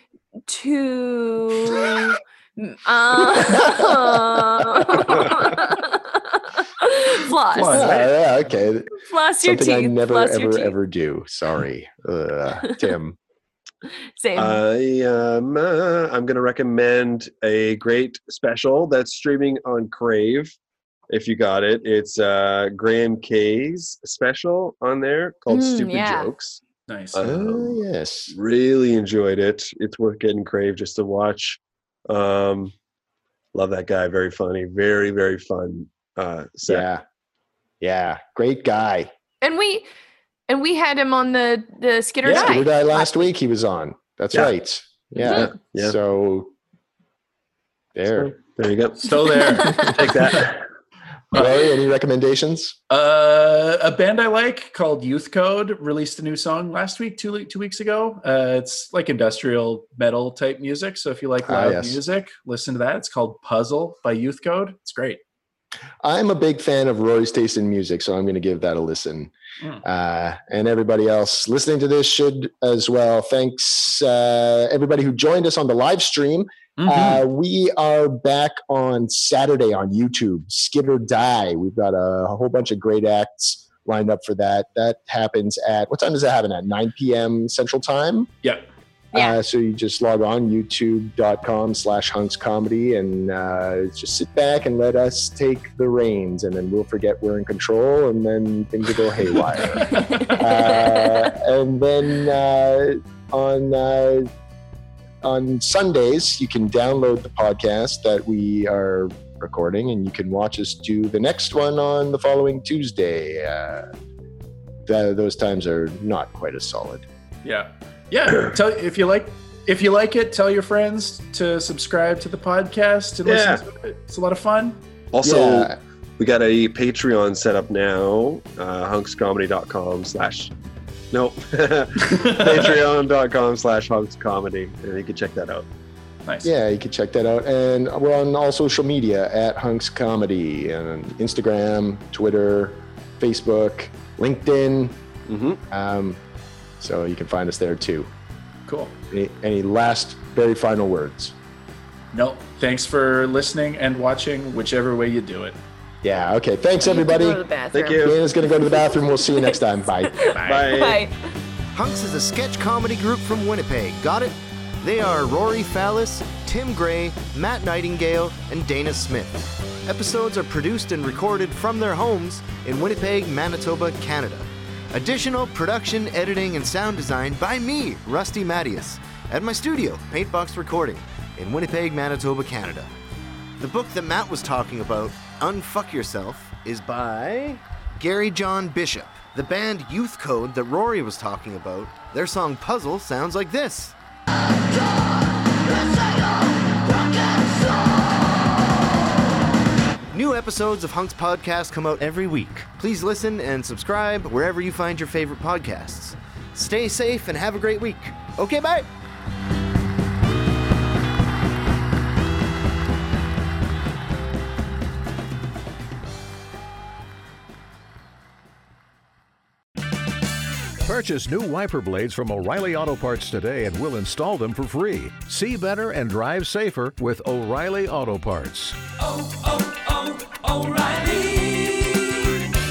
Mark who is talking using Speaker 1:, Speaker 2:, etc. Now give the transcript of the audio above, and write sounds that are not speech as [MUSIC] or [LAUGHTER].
Speaker 1: to. m- uh, [LAUGHS] floss.
Speaker 2: Floss.
Speaker 3: Yeah, yeah, Uh, okay.
Speaker 1: Floss your
Speaker 3: Something I
Speaker 1: teeth.
Speaker 3: never
Speaker 1: floss your
Speaker 3: ever
Speaker 1: teeth.
Speaker 3: ever do.
Speaker 1: [LAUGHS]
Speaker 3: Sorry, uh, Tim.
Speaker 1: Same.
Speaker 4: I um, uh, I'm going to recommend a great special that's streaming on Crave. If you got it, it's uh, Graham K's special on there called
Speaker 1: Mm,
Speaker 4: "Stupid
Speaker 1: yeah.
Speaker 4: Jokes."
Speaker 2: Nice.
Speaker 3: Oh
Speaker 4: Um,
Speaker 3: yes.
Speaker 4: Really enjoyed it. It's worth getting Crave just to watch. Um, love that guy. Very funny. Very very fun. Uh, set.
Speaker 3: Yeah. Yeah. Great guy.
Speaker 1: and we and we had him on the the Skitter
Speaker 2: Yeah.
Speaker 1: Die.
Speaker 3: Good guy last week. He was on. That's
Speaker 4: Yeah.
Speaker 3: right. Yeah.
Speaker 4: Yeah.
Speaker 3: So there.
Speaker 4: There you go.
Speaker 2: Still there.
Speaker 4: Take
Speaker 3: [LAUGHS]
Speaker 4: that.
Speaker 3: Roy, any recommendations?
Speaker 2: Uh, a band I like called Youth Code released a new song last week, two two weeks ago. Uh, it's like industrial metal type music. So if you like
Speaker 3: Ah,
Speaker 2: loud
Speaker 3: yes.
Speaker 2: music, listen to that. It's called Puzzle by Youth Code. It's great.
Speaker 3: I'm a big fan of Roy's taste in music, so I'm going to give that a listen.
Speaker 2: Mm.
Speaker 3: Uh, and everybody else listening to this should as well. Thanks, uh, everybody who joined us on the live stream. Uh, we are back on Saturday on YouTube, Skid or Die. We've got a, whole bunch of great acts lined up for that. That happens at what time does that happen at? 9 p.m. Central Time.
Speaker 2: yeah.
Speaker 1: Yeah.
Speaker 3: Uh, so you just log on youtube.com slash hunks comedy and uh, just sit back and let us take the reins and then we'll forget we're in control and then things will go haywire
Speaker 1: [LAUGHS]
Speaker 3: uh, and then uh, on uh, on Sundays, you can download the podcast that we are recording, and you can watch us do the next one on the following Tuesday. Uh, th- those times are not quite as solid.
Speaker 2: Yeah.
Speaker 3: [CLEARS THROAT]
Speaker 2: Yeah. tell if you like if you like it, tell your friends to subscribe to the podcast and
Speaker 4: Yeah.
Speaker 2: listen to it. It's a lot of fun.
Speaker 4: Also,
Speaker 3: Yeah.
Speaker 4: we got a patreon set up now uh, hunkscomedy.com slash [LAUGHS] no
Speaker 2: [LAUGHS]
Speaker 4: patreon.com slash hunkscomedy and you can check that out
Speaker 2: Nice.
Speaker 3: Yeah, you can check that out. And we're on all social media at Hunks Comedy and Instagram, Twitter, Facebook, LinkedIn.
Speaker 4: mm-hmm.
Speaker 3: Um, so you can find us there too.
Speaker 2: Cool.
Speaker 3: Any, any last, very final words?
Speaker 2: No, thanks for listening and watching, whichever way you do it.
Speaker 3: Yeah. Okay. Thanks,
Speaker 1: You have to go
Speaker 3: everybody.
Speaker 1: to the
Speaker 4: thank
Speaker 1: bathroom.
Speaker 4: you
Speaker 3: Dana's going to go to the bathroom. We'll see you next time. Bye.
Speaker 1: Bye.
Speaker 5: Hunks is a sketch [LAUGHS] comedy group from Winnipeg. Got it? They are Rory Fallis, Tim Gray, Matt Nightingale, and Dana Smith. Episodes are produced and recorded from their homes in Winnipeg, Manitoba, Canada. Additional production, editing, and sound design by me, Rusty Mattias, at my studio, Paintbox Recording, in Winnipeg, Manitoba, Canada. The book that Matt was talking about, Unfuck Yourself, is by Gary John Bishop. The band Youth Code that Rory was talking about, their song Puzzle sounds like this. New episodes of Hunks Podcast come out every week. Please listen and subscribe wherever you find your favorite podcasts.
Speaker 3: Stay safe and have a great week. Okay, bye.
Speaker 6: Purchase new wiper blades from O'Reilly Auto Parts today and we'll install them for free. See better and drive safer with O'Reilly Auto Parts.
Speaker 7: Oh, oh, oh, O'Reilly.